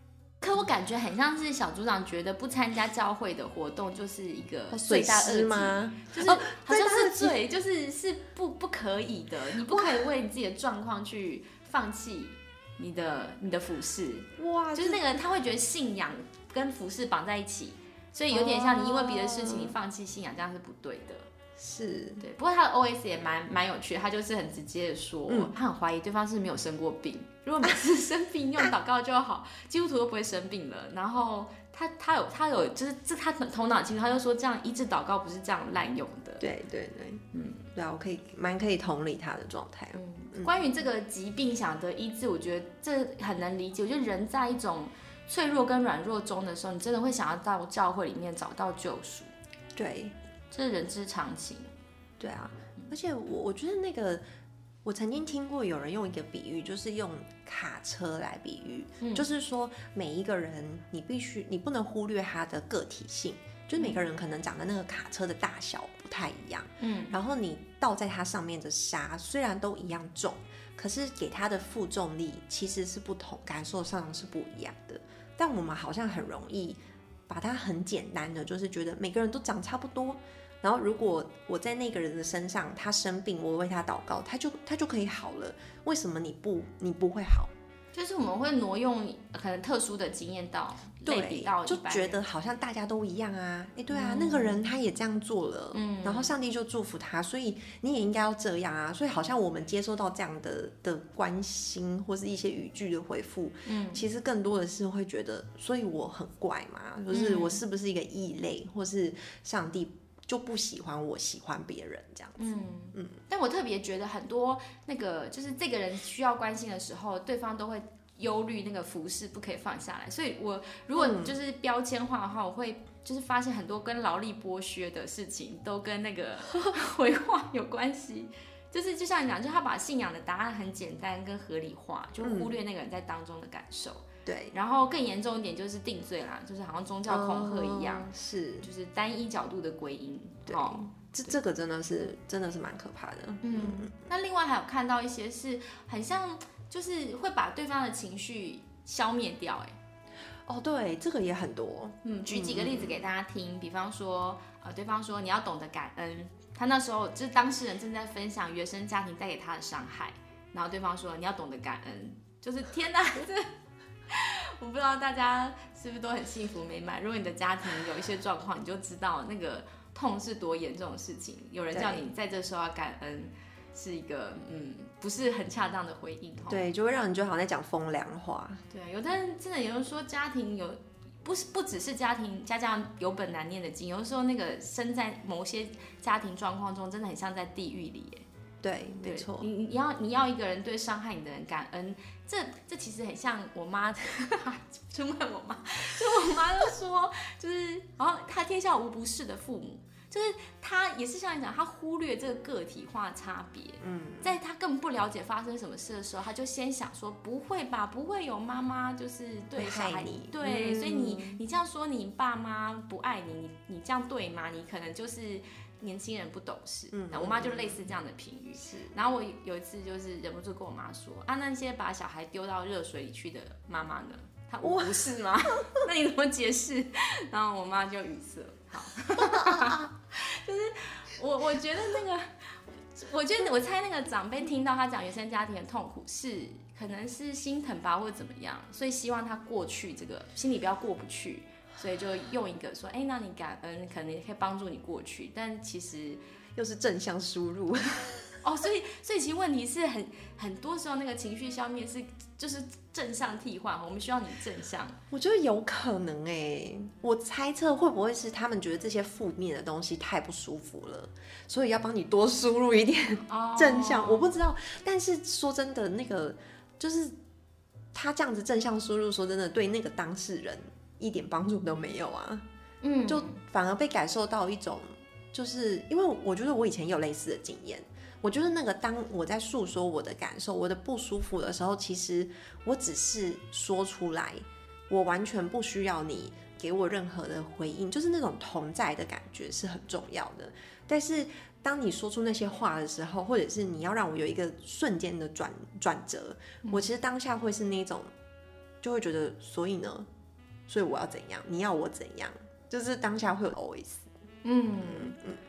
可我感觉很像是小组长觉得不参加教会的活动就是一个哦罪大恶极吗？就是哦好像是罪，就是是不不可以的，你不可以为你自己的状况去放弃你的你的服饰，哇，就是那个人他会觉得信仰跟服饰绑在一起，所以有点像你因为别的事情哦你放弃信仰，这样是不对的。是对，不过他的 O S 也蛮蛮有趣的，他就是很直接的说，嗯他很怀疑对方是没有生过病，如果每次生病用祷告就好，基督徒都不会生病了。然后他他有他有就是这他头脑清楚，他就说这样医治祷告不是这样滥用的。对对对，嗯，对啊，我可以蛮可以同理他的状态。嗯，关于这个疾病想得医治，我觉得这很能理解。我觉得人在一种脆弱跟软弱中的时候，你真的会想要到教会里面找到救赎，对，这是人之常情。对啊，而且我我觉得那个，我曾经听过有人用一个比喻，就是用卡车来比喻，嗯就是说每一个人你必须你不能忽略他的个体性，就是每个人可能长的那个卡车的大小不太一样，嗯，然后你倒在它上面的沙虽然都一样重，可是给它的负重力其实是不同，感受上是不一样的。但我们好像很容易把它很简单的，就是觉得每个人都长差不多。然后如果我在那个人的身上，他生病，我为他祷告，他就他就可以好了。为什么你不你不会好？就是我们会挪用可能特殊的经验到对比到，就觉得好像大家都一样啊。哎，对啊，那个人他也这样做了，嗯。然后上帝就祝福他，所以你也应该要这样啊。所以好像我们接收到这样的的关心或是一些语句的回复，嗯，其实更多的是会觉得，所以我很怪嘛，就是我是不是一个异类，或是上帝就不喜欢我喜欢别人这样子。嗯嗯，但我特别觉得很多那个就是这个人需要关心的时候，对方都会忧虑那个服饰不可以放下来。所以我如果就是标签化的话，我会就是发现很多跟劳力剥削的事情都跟那个 回话有关系。就是就像你讲，就他把信仰的答案很简单跟合理化，就忽略那个人在当中的感受。对，然后更严重一点就是定罪啦，就是好像宗教恐吓一样，哦是就是单一角度的归因。对哦这这个真的是真的是蛮可怕的。嗯，那另外还有看到一些是很像，就是会把对方的情绪消灭掉、哎，哦，对，这个也很多。嗯，举几个例子给大家听，比方说，呃，对方说你要懂得感恩，他那时候就是当事人正在分享原生家庭带给他的伤害，然后对方说你要懂得感恩，就是天哪，这 我不知道大家是不是都很幸福美满。如果你的家庭有一些状况，你就知道那个痛是多严重的事情。有人叫你在这时候要感恩，是一个嗯不是很恰当的回应。对，就会让人觉得好像在讲风凉话。对，有的人真的有人说家庭有。不是不只是家庭家家有本难念的经，有的时候那个生在某些家庭状况中，真的很像在地狱里耶。对，没对错。你你要你要一个人对伤害你的人感恩，这这其实很像我妈，就问我妈，就我妈就说，就是然后她天下无不是的父母，就是她也是像你讲，她忽略这个个体化的差别，嗯，在她更不了解发生什么事的时候，她就先想说不会吧，不会有妈妈就是对小孩害你对，嗯所以你你这样说你爸妈不爱你，你你这样对吗？你可能就是年轻人不懂事。嗯我妈就类似这样的评语。是然后我有一次就是忍不住跟我妈说啊，那些把小孩丢到热水里去的妈妈呢？她无不是吗？那你怎么解释？然后我妈就语塞。好，就是我我觉得那个，我觉得我猜那个长辈听到他讲原生家庭的痛苦是可能是心疼吧，或者怎么样，所以希望他过去这个心里不要过不去。所以就用一个说，哎、那你感恩，可能也可以帮助你过去。但其实又是正向输入。哦，所以所以其实问题是很很多时候那个情绪消灭是就是正向替换，我们需要你正向。我觉得有可能哎、我猜测会不会是他们觉得这些负面的东西太不舒服了，所以要帮你多输入一点哦 正向。我不知道，但是说真的，那个就是他这样子正向输入，说真的，对那个当事人一点帮助都没有啊，嗯，就反而被感受到一种，就是因为我觉得我以前有类似的经验。我觉得那个，当我在诉说我的感受、我的不舒服的时候，其实我只是说出来，我完全不需要你给我任何的回应，就是那种同在的感觉是很重要的。但是当你说出那些话的时候，或者是你要让我有一个瞬间的转转折，我其实当下会是那种，就会觉得，所以呢，所以我要怎样？你要我怎样？就是当下会有 always，嗯嗯。